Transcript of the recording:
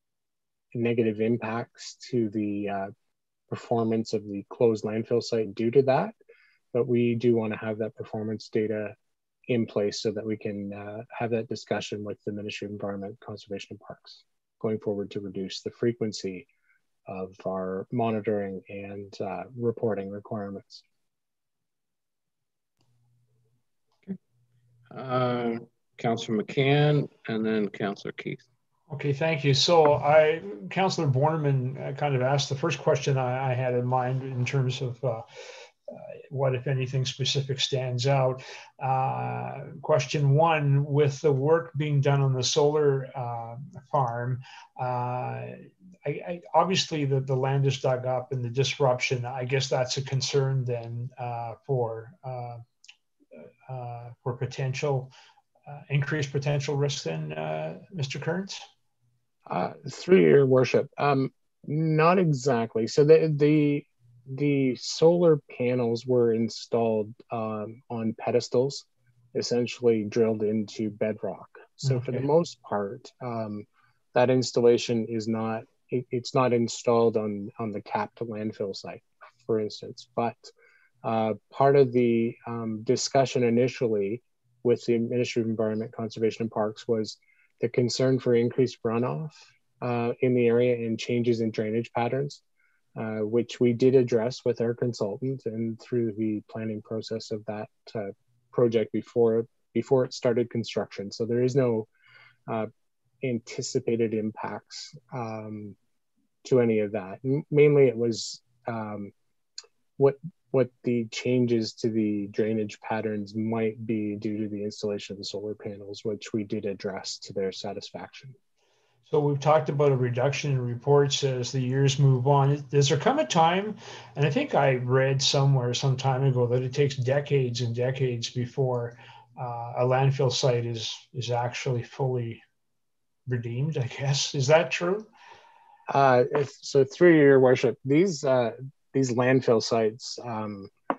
negative impacts to the uh, performance of the closed landfill site due to that but we do want to have that performance data in place so that we can uh, have that discussion with the Ministry of Environment, Conservation and Parks going forward to reduce the frequency of our monitoring and uh, reporting requirements. Okay. Uh, Councillor McCann and then Councillor Keith. Okay, thank you. So I, Councillor Borneman uh, kind of asked the first question I, I, had in mind in terms of uh, what, if anything, specific stands out. Uh, question one, with the work being done on the solar uh, farm, uh, I, I, obviously the, the land is dug up and the disruption, I guess that's a concern then for, for potential uh, increased potential risk then, uh, Mr. Kearns? Uh, through your worship, um, not exactly. So the the the solar panels were installed um, on pedestals, essentially drilled into bedrock. So okay. for the most part, um, that installation is not it, it's not installed on on the capped landfill site, for instance. But uh, part of the um, discussion initially with the Ministry of Environment, Conservation and Parks was the concern for increased runoff uh, in the area and changes in drainage patterns, uh, which we did address with our consultant and through the planning process of that uh, project before before it started construction. So there is no uh, anticipated impacts um, to any of that. M mainly, it was um, what what the changes to the drainage patterns might be due to the installation of the solar panels, which we did address to their satisfaction. So we've talked about a reduction in reports as the years move on. Does there come a time, and I think I read somewhere some time ago that it takes decades and decades before uh, a landfill site is is actually fully redeemed? I guess is that true? Uh, so through your worship, these uh, these landfill sites um,